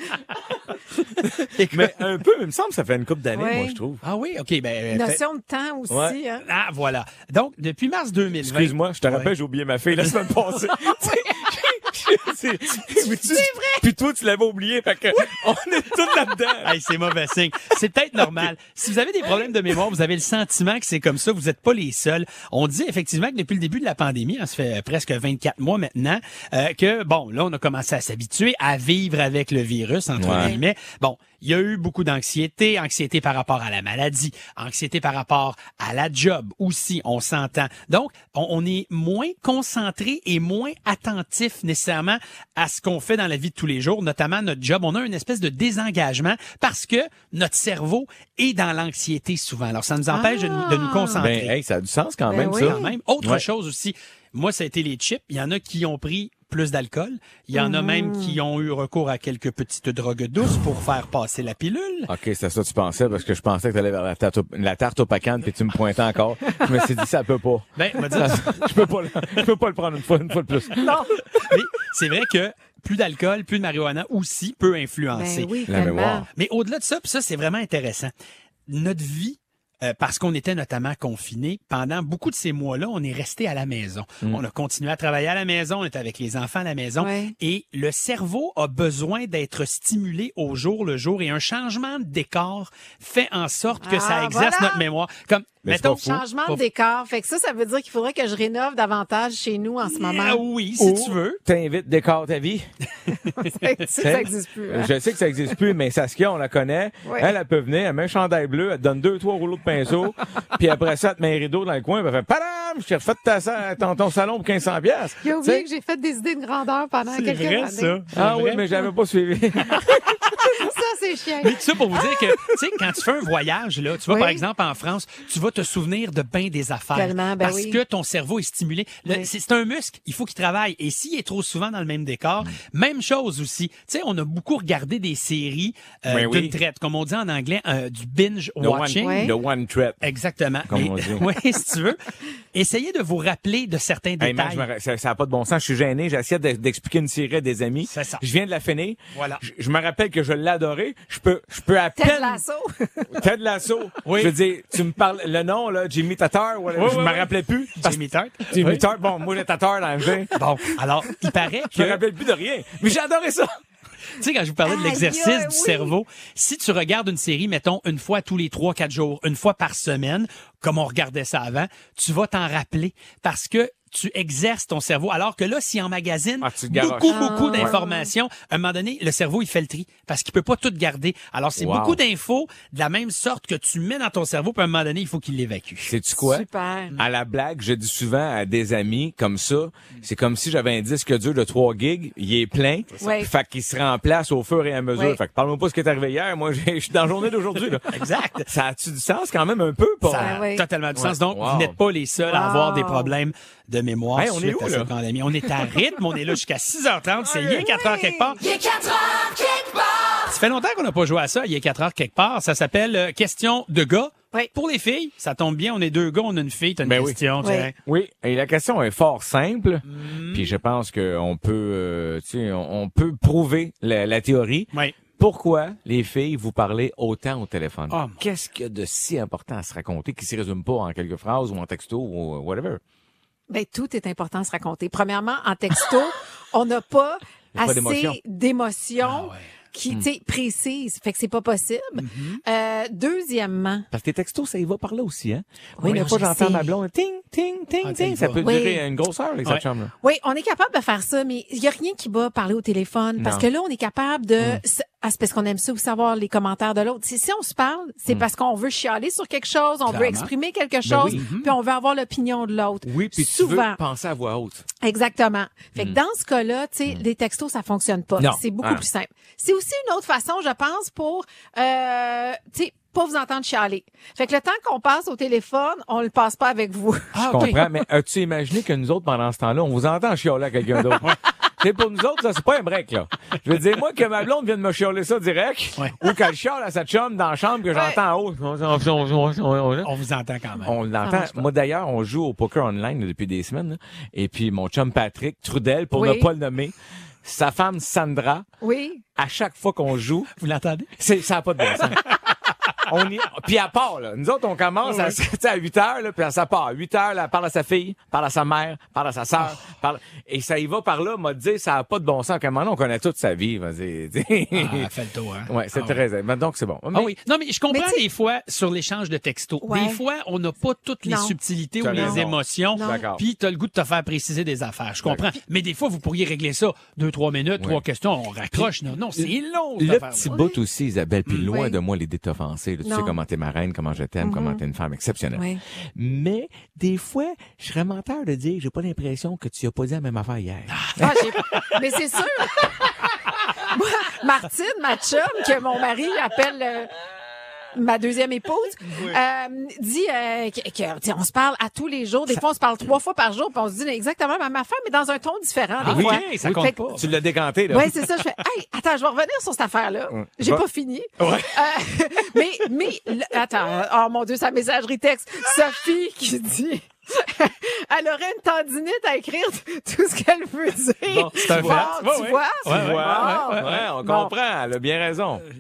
mais un peu, mais il me semble que ça fait une couple d'années, Oui. moi, je trouve. Ah oui? OK. Ben, fait- Notion de temps aussi. Ouais. Hein? Ah, voilà. Donc, depuis mars 2020. Excuse-moi, je te Ouais. rappelle, j'ai oublié ma fille la semaine passée. c'est vrai. Puis toi, tu l'avais oublié, fait que on est tous là-dedans. Hey, c'est mauvais signe. C'est peut-être normal. Si vous avez des problèmes de mémoire, vous avez le sentiment que c'est comme ça, vous n'êtes pas les seuls. On dit effectivement que depuis le début de la pandémie, hein, ça fait presque 24 mois maintenant, euh, que bon, là, on a commencé à s'habituer à vivre avec le virus, entre Ouais. guillemets. Bon, il y a eu beaucoup d'anxiété, anxiété par rapport à la maladie, anxiété par rapport à la job aussi, on s'entend. Donc, on, on est moins concentré et moins attentif nécessairement à ce qu'on fait dans la vie de tous les jours, notamment notre job. On a une espèce de désengagement parce que notre cerveau est dans l'anxiété souvent. Alors, ça nous empêche de, nous, de nous concentrer. Ben, hey, ça a du sens quand Ben même, oui. ça. Quand même. Autre Ouais. chose aussi, moi, ça a été les chips. Il y en a qui ont pris plus d'alcool. Il y en a même qui ont eu recours à quelques petites drogues douces pour faire passer la pilule. OK, c'est ça que tu pensais, parce que je pensais que t'allais vers la tarte, au, la tarte puis tu me pointais encore. Je me suis dit, ça peut pas. Ben, Ça- je peux pas, le- je peux pas le prendre une fois, une fois de plus. Non. mais c'est vrai que plus d'alcool, plus de marijuana aussi peut influencer. Ben oui, La tellement. mémoire. Mais au-delà de ça, puis ça, c'est vraiment intéressant. Notre vie euh, parce qu'on était notamment confinés. Pendant beaucoup de ces mois-là, on est resté à la maison. On a continué à travailler à la maison, on était avec les enfants à la maison. Ouais. Et le cerveau a besoin d'être stimulé au jour le jour. Et un changement de décor fait en sorte que ça Ah, exerce voilà. notre mémoire. Comme, Mais mettons. Changement de décor. Fait que ça, ça veut dire qu'il faudrait que je rénove davantage chez nous en ce moment. Ah oui, si Ou tu veux. T'invites décor ta vie. ça n'existe plus. hein. Je sais que ça existe plus, mais Saskia, on la connaît. Ouais. Elle, elle peut venir, elle met un chandail bleu, elle te donne deux, trois rouleaux de pinceau, puis après ça, elle te met un rideau dans le coin, puis elle fait Padam! Je t'ai refait ta, sa- ton, ton salon pour 1500 pièces. Il a oublié que j'ai fait des idées de grandeur pendant C'est quelques vrai, années. ça. Ah oui, mais j'avais pas suivi. C'est chiant. Mais tout ça pour vous dire que, tu sais, quand tu fais un voyage, là, tu vas Oui. par exemple en France, tu vas te souvenir de bien des affaires. Tellement, ben parce oui. que ton cerveau est stimulé. Oui. C'est un muscle, il faut qu'il travaille. Et s'il est trop souvent dans le même décor, même chose aussi. Tu sais, on a beaucoup regardé des séries euh, Ben oui. d'une traite, comme on dit en anglais, euh, du binge The watching. one, the one trip. Exactement. Comme Et- on dit. Oui, si tu veux. Essayez de vous rappeler de certains Hey, détails. man, je me ra- ça n'a pas de bon sens. Je suis gêné. J'essaie de- d'expliquer une série à des amis. C'est ça. Je viens de la finir. Voilà. Je, je me rappelle que je l'ai Je peux, je peux à Ted peine. Lasso. Ted Lasso. Oui. Je veux dire, tu me parles, le nom, là, Jimmy Tatar, Oui, je oui, me oui. rappelais plus. Jamie Tart. Jimmy Oui. Tatar, bon, moi, j'ai Tatar dans le jeu. Bon, alors, il paraît Je me que... rappelle plus de rien. Mais j'ai adoré ça. Tu sais, quand je vous parlais de l'exercice du oui. cerveau, si tu regardes une série, mettons, une fois tous les trois, quatre jours, une fois par semaine, comme on regardait ça avant, tu vas t'en rappeler parce que tu exerces ton cerveau. Alors que là, s'il emmagasine Ah, tu te garoches. beaucoup, beaucoup Ah. d'informations, à un moment donné, le cerveau, il fait le tri parce qu'il peut pas tout garder. Alors, c'est Wow. beaucoup d'infos de la même sorte que tu mets dans ton cerveau, puis à un moment donné, il faut qu'il l'évacue. Sais-tu quoi? Super. À la blague, je dis souvent à des amis comme ça, c'est comme si j'avais un disque dur de 3 gigs, il est plein, Ouais. fait qu'il se remplace au fur et à mesure. Ouais. Fait que parle-moi pas ce qui est arrivé hier, moi je suis dans la journée d'aujourd'hui. là. Exact. Ça a-tu du sens quand même un peu? Pas? Ça a Ah ouais. totalement du Ouais. sens. Donc, Wow. vous n'êtes pas les seuls à avoir des problèmes de mémoire Hey, on est où, à là? cette pandémie. On est à rythme, on est là jusqu'à 6h30, c'est il y a 4 heures quelque part. Ça fait longtemps qu'on n'a pas joué à ça, il y a 4 heures quelque part. Ça s'appelle euh, Question de gars. Oui. Pour les filles, ça tombe bien, on est deux gars, on a une fille, t'as une Ben oui. question. tu Oui. sais. Oui, et la question est fort simple. Mm. Puis je pense qu'on peut, euh, tu sais, on, on peut prouver la, la théorie. Oui. Pourquoi les filles vous parlez autant au téléphone? Oh, Qu'est-ce qu'il y a de si important à se raconter qui se résume pas en quelques phrases ou en texto ou whatever? Ben, tout est important à se raconter. Premièrement, en texto, on n'a pas assez d'émotion. d'émotions Ah ouais. qui, tu sais, précises. Fait que c'est pas possible. Mm-hmm. Euh, deuxièmement, Parce que tes textos, ça y va par là aussi, hein? Oui, mais pas je j'entends ma blonde. Ting, ting, ting, Ah, ça ting. Ça va. peut Oui. durer une grosse heure avec Ouais. cette chambre-là. oui, on est capable de faire ça, mais il y a rien qui va parler au téléphone. Parce Non. que là, on est capable de... Mm. Ah, c'est parce qu'on aime ça, ou savoir les commentaires de l'autre. Si, si on se parle, c'est parce qu'on veut chialer sur quelque chose, on veut exprimer quelque chose, oui. puis on veut avoir l'opinion de l'autre. Oui, puis tu Souvent. veux penser à voix haute. Exactement. Fait que dans ce cas-là, tu sais, les textos, ça fonctionne pas. Non. C'est beaucoup Ah. plus simple. C'est aussi une autre façon, je pense, pour, euh, tu sais, pas vous entendre chialer. Fait que le temps qu'on passe au téléphone, on le passe pas avec vous. Ah, Je comprends, mais as-tu imaginé que nous autres, pendant ce temps-là, on vous entend chialer à quelqu'un d'autre? C'est pour nous autres, ça, c'est pas un break, là. Je veux dire, moi, que ma blonde vienne me chialer ça direct, Ouais. ou qu'elle chiale à sa chum dans la chambre que j'entends en haut. On, on- on- on- On vous entend quand même. on l'entend. Moi, d'ailleurs, on joue au poker online là, depuis des semaines. là. Et puis, mon chum Patrick Trudel, pour Oui. ne pas le nommer, sa femme Sandra, Oui. à chaque fois qu'on joue, Vous l'entendez? c'est, ça n'a pas de bon sens. On y, puis à part, là, nous autres, on commence à, tu sais, à 8 heures, là, puis ça part. À 8 heures, là, elle parle à sa fille, parle à sa mère, parle à sa sœur, parle, et ça y va par là, m'a dit, ça n'a pas de bon sens. Comment on connaît toute sa vie, vas-y. Ah, fait le tour, hein? ouais, c'est Ah, très, mais donc c'est bon. Ah oui. Non, mais je comprends Mais des fois sur l'échange de textos. Ouais. Des fois, on n'a pas toutes les Non. subtilités ou les émotions. Non. D'accord. Puis tu as le goût de te faire préciser des affaires. Je comprends. Mais des fois, vous pourriez régler ça. Deux, trois minutes, Ouais. trois questions, on raccroche. Non, non, c'est long, Le petit bout aussi, Isabelle, puis loin Oui. de moi l'idée de t'offenser. Tu sais comment t'es ma reine, comment je t'aime, comment t'es une femme exceptionnelle. Oui. Mais des fois, je serais menteur de dire, j'ai pas l'impression que tu as pas dit la même affaire hier. Ah, mais c'est sûr. Moi, Martine, ma chum, que mon mari appelle euh, ma deuxième épouse, euh, dit euh, que, que, tu sais, on se parle à tous les jours. Des fois, on se parle trois fois par jour, puis on se dit exactement la même affaire, mais dans un ton différent. Ah des oui, fois. ça Fait compte que- pas. Tu l'as décanté, là. Oui, c'est ça. Je fais, hey, attends, je vais revenir sur cette affaire-là. J'ai pas fini. Euh, mais, mais, attends, oh mon Dieu, sa messagerie texte. Sophie qui dit, elle aurait une tendinite à écrire tout ce qu'elle veut dire. Bon, c'est un fait. tu vois? Tu on Bon. comprend. Elle a bien raison.